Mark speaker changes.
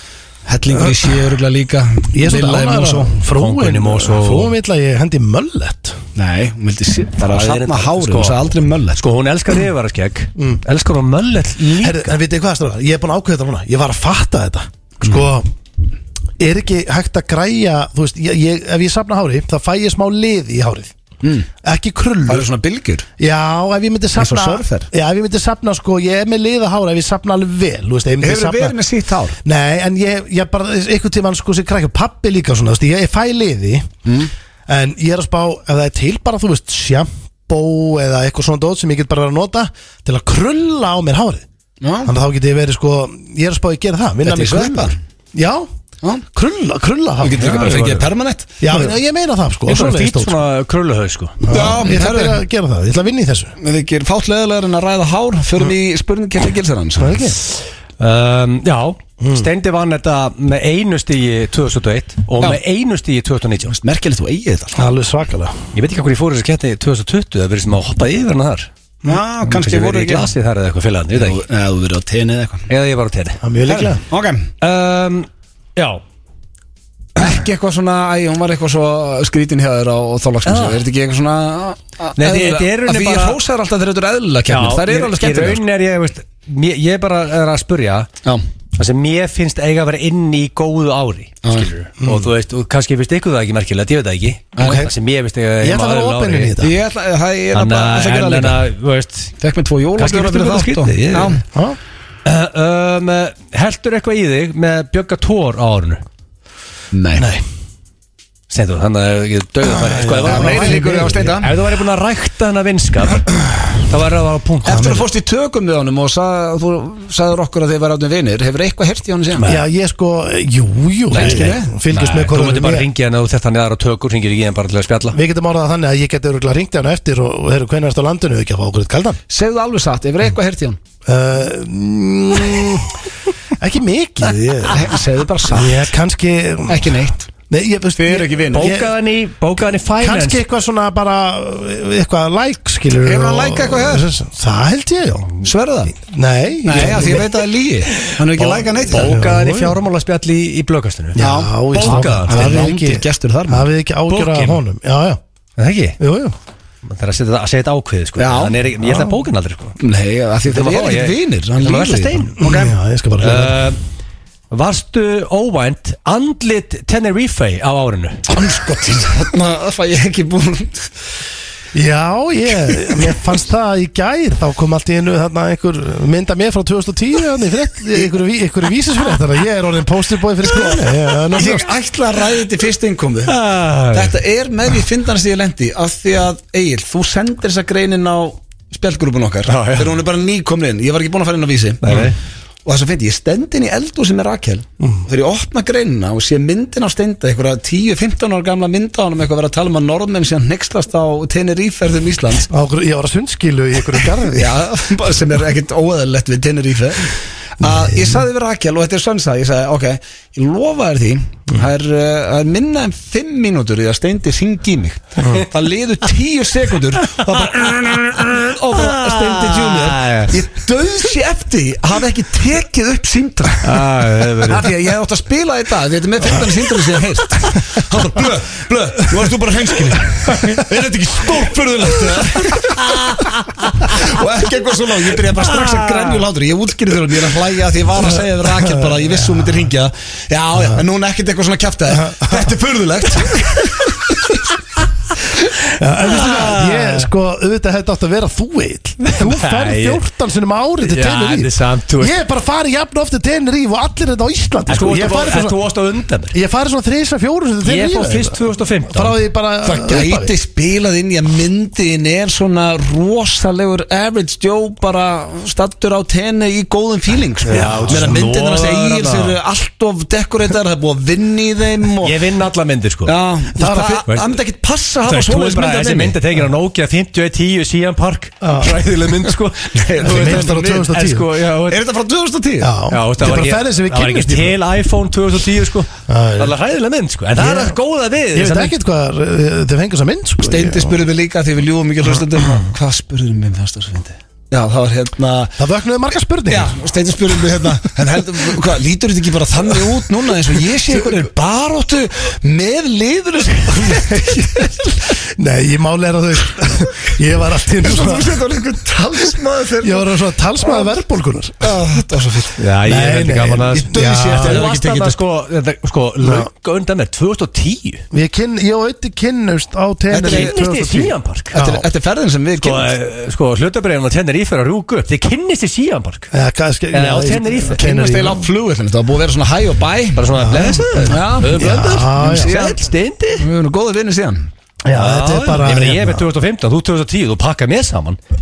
Speaker 1: Hellingur í sé öruglega líka
Speaker 2: Ég er
Speaker 1: Lilla
Speaker 2: svona
Speaker 1: í
Speaker 2: ánægður
Speaker 1: Mosó.
Speaker 2: að
Speaker 3: Kóngurinn
Speaker 2: frúin
Speaker 3: í Mosó.
Speaker 2: Frúin vill að ég hendi möllet
Speaker 1: Nei, hún vildi sé Það er að
Speaker 3: Það er
Speaker 1: safna
Speaker 3: þetta,
Speaker 1: hári,
Speaker 3: sko.
Speaker 1: hún sagði aldrei möllet
Speaker 3: Sko hún elskar yfirvara skegg
Speaker 1: Mm.
Speaker 3: Elskar hún möllet líka
Speaker 2: Herðu, en vitið hvað stráðar, ég er búin að ákveða þetta núna Ég var að fatta þetta Sko, er ekki hægt að græja Þú veist, ég, ég, ef ég safna hári þá fæ ég smá lið í hárið mm. Ekki
Speaker 1: Það
Speaker 2: krullur
Speaker 1: eru svona bylgjur
Speaker 2: Já, ef ég myndi
Speaker 1: Eins og
Speaker 2: safna
Speaker 1: surfer.
Speaker 2: Já, ef ég myndi safna, sko, ég er með liða hári Ef ég safna alveg vel, þú veist, ef ég myndi
Speaker 1: Hefur verið
Speaker 2: safna
Speaker 1: með sítt hár?
Speaker 2: Nei, en ég, ég bara, einhvern tímann sko sem krakka pappi líka svona, þú veist, ég, ég fæ liði
Speaker 1: Mm.
Speaker 2: En ég er að spá, ef það er til bara, þú veist, sjampó Eða eitthvað svona dót sem ég get bara verið að nota Til að krulla á mér hárið
Speaker 1: Já,
Speaker 2: Þannig að þá geti ég verið sko Ég er að spá að gera það vinna
Speaker 1: Þetta
Speaker 2: mig
Speaker 1: er sveppar.
Speaker 2: krullur. Já,
Speaker 1: Já.
Speaker 2: krulla, krulla
Speaker 1: Þú getur
Speaker 2: já,
Speaker 1: líka bara fengið permanent
Speaker 2: já, já, ég meina það sko
Speaker 3: Ég er
Speaker 2: svoleiðis
Speaker 3: fýtt
Speaker 2: dót, sko.
Speaker 3: svona krulluhau sko
Speaker 1: Já,
Speaker 2: Ég
Speaker 1: það
Speaker 2: ætla
Speaker 1: er
Speaker 2: að gera það, ég ætla að vinna í þessu
Speaker 1: Við ekki er fátt leðilegar en að ræða hár Förum í spurningkjæfti gilsarans
Speaker 2: Það er ekki?
Speaker 1: Mm.
Speaker 3: um, Já, Steindi vann þetta með einu stígi 2001 Og
Speaker 1: Já.
Speaker 3: með einu stígi 2019
Speaker 1: Merkilegt, þú eigið þetta alltaf
Speaker 2: Alveg svakalega
Speaker 3: Ég veit ekki hvað ég fór í þessu ketti 2020 Það verið sem að hoppa yfir hana þar
Speaker 1: Já, kannski voru
Speaker 3: verið í
Speaker 1: ekki Eða
Speaker 3: glasið þar eða eitthvað félagann, ég veit það ekki
Speaker 1: þú verið á tenið eða
Speaker 3: Eða ég var á tenni
Speaker 2: Það er mjög líklega
Speaker 1: eitthvað Ok
Speaker 3: um, Já,
Speaker 1: Ekki eitthvað svona, æ, hún var eitthvað svo skrítin hjá þér á þólagsmessu,
Speaker 3: Já.
Speaker 1: er þetta ekki eitthvað svona a-
Speaker 3: Nei, þið-
Speaker 1: eðlilega-
Speaker 3: þið eru
Speaker 1: Af
Speaker 3: henni
Speaker 1: Því ég
Speaker 3: bara-
Speaker 1: hrósar alltaf þegar þetta eru eðlilega
Speaker 3: já
Speaker 1: keppnir, það
Speaker 3: ég-
Speaker 1: eru
Speaker 3: Í
Speaker 1: alveg skemmtilega
Speaker 3: raunin er ég, veist mér- Ég bara er að spurja
Speaker 1: Já,
Speaker 3: Það sem mér finnst eiga að vera inn í góðu ári
Speaker 1: Já.
Speaker 3: skilur
Speaker 2: Mm.
Speaker 3: og þú veist, og kannski finnst ykkur það ekki merkilegt, ég veit það ekki
Speaker 1: Ok.
Speaker 3: það sem mér finnst eiga
Speaker 2: Ég ætla að vera opinn inn í þetta
Speaker 1: ég ætla, það er
Speaker 3: Þannig
Speaker 1: bara
Speaker 3: að,
Speaker 1: alltaf að gera
Speaker 3: en- en
Speaker 1: líka
Speaker 3: að, þú veist
Speaker 1: Fekk mér
Speaker 3: Kannski
Speaker 1: tvo jólabjóra
Speaker 3: finnst
Speaker 1: fyrir
Speaker 3: ykkur það
Speaker 1: það sko.
Speaker 3: skrítið, ég-
Speaker 1: Já,
Speaker 2: Já.
Speaker 3: uh, um, uh, heldur eitthvað í þig með Bjögga Tór á árinu
Speaker 1: nei
Speaker 2: Nei,
Speaker 3: segðu þú, þannig að ég döðu færi sko, ef
Speaker 1: Það
Speaker 3: þú
Speaker 1: var
Speaker 3: væri-
Speaker 1: meiri líkur á steinda
Speaker 3: ef þú væri búin að rækta hennar vinskap þá væri það á punkt
Speaker 1: Eftir að fórst í tökum við honum og sag, þú sagður okkur að þið verið áttum vinir Hefur eitthvað hert í honum síðan?
Speaker 2: já ég sko, jú, jú
Speaker 1: Nei,
Speaker 2: ég-
Speaker 1: skilja.
Speaker 2: Fylgist með
Speaker 3: þú
Speaker 2: hvort
Speaker 3: mútti bara ringja henni og þetta hann er aðra tökur ringir ekki henni bara til að spjalla
Speaker 2: Við getum orðað það þannig að ég geti öruglega ringt hérna eftir og, og heyrðu hvernig erst á landinu ekki að fá okkur eitt kaldan
Speaker 1: Segðu alveg satt, hefur eitthvað hert í honum?
Speaker 2: uh, mm, Ekki mikið ég,
Speaker 1: Segðu bara satt,
Speaker 2: ég kannski
Speaker 1: ekki neitt
Speaker 2: Nei, ég, veist,
Speaker 1: Þið eru ekki vinir.
Speaker 2: ég-
Speaker 3: bókaði henni, í- bókaði henni í finance
Speaker 2: kannski eitthvað svona bara eitthvað like skilur
Speaker 1: Hefur hann like eitthvað hjá þér?
Speaker 2: það held ég já
Speaker 1: Sverðu það?
Speaker 2: nei,
Speaker 1: Nei,
Speaker 2: ég,
Speaker 1: af því ég veit að það er lígi Hann er ekki læka neitt
Speaker 3: bókaði henni fjármála spjalli í, í blöggastinu
Speaker 2: já, ég-
Speaker 3: bókaði
Speaker 2: það
Speaker 1: Þetta
Speaker 3: hann
Speaker 1: er
Speaker 2: er
Speaker 1: langur
Speaker 2: ekki-
Speaker 1: gestur þar, maður.
Speaker 2: það er ekki ágjörða
Speaker 3: Bókin.
Speaker 2: honum já, já,
Speaker 3: það ekki?
Speaker 2: jú, jú
Speaker 3: Það er að setja, að setja ákveðið sko
Speaker 1: Já.
Speaker 3: Þannig er, ekki- Ég ætla að bóka hann aldrei sko
Speaker 1: Nei, af því
Speaker 3: Þetta
Speaker 1: það
Speaker 3: var
Speaker 1: er
Speaker 3: fá,
Speaker 1: ekki
Speaker 3: ég-
Speaker 1: vinir
Speaker 3: Þetta var versta stein.
Speaker 1: Ok. Eh,
Speaker 2: já, ég skal bara uh,
Speaker 3: uh, Varstu óvænt andlit Tenerife á árinu?
Speaker 1: Anskotin, sko þarna fæ ég ekki búin
Speaker 2: já, ég, ég fannst það í gær þá kom allt í einu þarna einhver mynda mér frá 2010 þarna í frétt- einhverju ví- einhverju vísisfrétt þannig að ég er orðin posterbóði fyrir skrifinu ég, það er nokkuð
Speaker 1: Ég
Speaker 2: ljóst.
Speaker 1: ætla að ræði til fyrst einkomu
Speaker 3: Þetta
Speaker 1: Þetta er með því finnast ég lendi af því að, Egil, þú sendir þessa greinin á spjaldgrúpun okkar
Speaker 3: Já, já.
Speaker 1: þegar hún er bara nýkomin inn, ég var ekki búin að fara inn á vísi
Speaker 3: nei. Mm.
Speaker 1: og það sem finnst ég stend inn í eldu sem er Rakel og þegar ég opna greinina og sé myndin á steinda einhverja 10-15 ára gamla mynda honum eitthvað verið að tala um að norðmenn sé að neykslast á Teneríferðum Íslands
Speaker 2: Á okkur- Ég var að sundskilu í einhverju garði
Speaker 1: Já, bara sem er ekkert óæðalegt við Tenerife að ég saði við Rakel og þetta er sönsa ég saði, ok, ég lofa þér því það er, uh, það er minna en 5 mínútur í að steindi syngi í mig það liðu 10 sekundur og það bara, og bara steindi
Speaker 3: Ah,
Speaker 1: junior ég döðs ég eftir því að hafa ekki tekið upp síndra af því að ég hef átt að spila þetta því þetta er með 15 síndra sem ég hef heist hann bara, blö, blö, þú varst þú bara hreinskilin er þetta ekki stórfurðulegt eða? og ekki eitthvað svo lág ég byrja bara strax að grenju látur ég útskýrði þér og ég er að hlæja því ég var að segja við Rakel bara ég vissi hún myndir hringja já, já, en núna ekkert eitthvað svona kjæft þetta er furðulegt
Speaker 2: Já, en veistu hvað, Ég sko, auðvitað hefði átt að vera þú eill Þú ferð
Speaker 3: ég-
Speaker 2: 14 sinum ári til
Speaker 3: Já, en
Speaker 2: Teneríf
Speaker 3: er samt, þú-
Speaker 2: Ég er bara farið jafn ofta til Teneríf og allir þetta á Íslandi sko.
Speaker 3: Þú
Speaker 2: Ég
Speaker 3: varst
Speaker 2: farið
Speaker 3: bara- en
Speaker 2: svona,
Speaker 3: þú varst á undan mér
Speaker 2: ég farið svona þrísa fjóru til
Speaker 3: Ég fór
Speaker 2: Teneríf
Speaker 3: fyrst 2015
Speaker 2: Frá því bara
Speaker 1: það gæti spilað inn í að myndin er svona rosalegur average Joe bara stattur á tenni í góðum feeling sko.
Speaker 3: Já,
Speaker 1: meðan myndin er að
Speaker 3: snoðar
Speaker 1: segja
Speaker 3: hana.
Speaker 1: eru allt of dekoratar það er búið að vinna í þeim og,
Speaker 3: Ég vinn alla myndir sko
Speaker 1: já,
Speaker 2: Það
Speaker 1: það
Speaker 2: var fyrst-
Speaker 1: það myndi ekkit passa að
Speaker 3: Þú
Speaker 1: hafa
Speaker 3: veist, þú veist
Speaker 1: svoleiðis
Speaker 3: bara
Speaker 1: mynd
Speaker 3: að
Speaker 1: af
Speaker 3: þessi
Speaker 1: henni. Ah.
Speaker 3: mynd er tekin á Nokia 5110 Sian Park Ræðileg mynd sko Þú
Speaker 2: þessi
Speaker 3: veist,
Speaker 2: mynd er á
Speaker 3: en
Speaker 2: 2010.
Speaker 3: sko, já, þú veist-
Speaker 1: er þetta frá 2010?
Speaker 2: Já,
Speaker 3: Já, þú veist,
Speaker 2: þetta er bara ferðin sem við
Speaker 3: það var ekki
Speaker 2: kynnumst í.
Speaker 3: til iPhone 2010 sko Það
Speaker 2: já.
Speaker 3: er alveg hræðilega mynd sko En það er
Speaker 2: Ég-
Speaker 3: að góða við
Speaker 2: Ég
Speaker 3: þessa
Speaker 2: veit
Speaker 3: mynd.
Speaker 2: ekkert hvað eh, þið fengur þess að mynd sko.
Speaker 1: Steindi
Speaker 2: Ég-
Speaker 1: spurði mig líka því við ljúum mikið hlustundum Hvað spurði mig um með fast ásvindi? Já, það var hérna
Speaker 2: Það vöknuðu margar
Speaker 1: Já,
Speaker 2: spurningar
Speaker 1: Steindi spurði mig hérna En heldur, hvað, lítur þetta ekki bara þannig út núna eins og ég sé einhverjir baróttu með liður
Speaker 2: Nei, ég máli er að þau Ég var allt í einu svona-
Speaker 1: setja einhver talsmaður
Speaker 2: Ég var svona talsmaður verðbólkunar
Speaker 1: Þetta var svo fyrst
Speaker 3: Já, ég
Speaker 2: Nei,
Speaker 3: er
Speaker 2: nei,
Speaker 3: þetta gaman að
Speaker 2: ég dauði sér
Speaker 3: Já,
Speaker 2: eftir
Speaker 3: Þú
Speaker 2: að hafa ekki
Speaker 3: varst
Speaker 2: tekið
Speaker 3: þarna
Speaker 2: þetta.
Speaker 3: sko þetta- Sko, löngu undan mér 2010
Speaker 2: Ég kyn- ég og auðvitað kynnust á Teneríf
Speaker 3: Kynnist þið Sian Park
Speaker 2: Já.
Speaker 1: Þetta er- þetta er ferðin sem við
Speaker 3: Sko,
Speaker 1: kynnumst.
Speaker 3: eh, Sko, hlutabriðin á Tenerife er að rúka upp Þið kynnist þið Sian Park
Speaker 2: Já, kannski
Speaker 3: Eða á Tenerife.
Speaker 1: Kynnast
Speaker 2: Teneríf
Speaker 1: eiginlega á flugvillinu Það var búið að vera svona hæ og bæ
Speaker 3: Bara svona blessaður
Speaker 1: Já,
Speaker 2: Já, já.
Speaker 3: Sæl, steindi
Speaker 1: við erum góðið vinnir síðan
Speaker 2: Já, þetta er bara
Speaker 3: Ég meina, ég er með 2015, þú 2010, þú pakkaði mér saman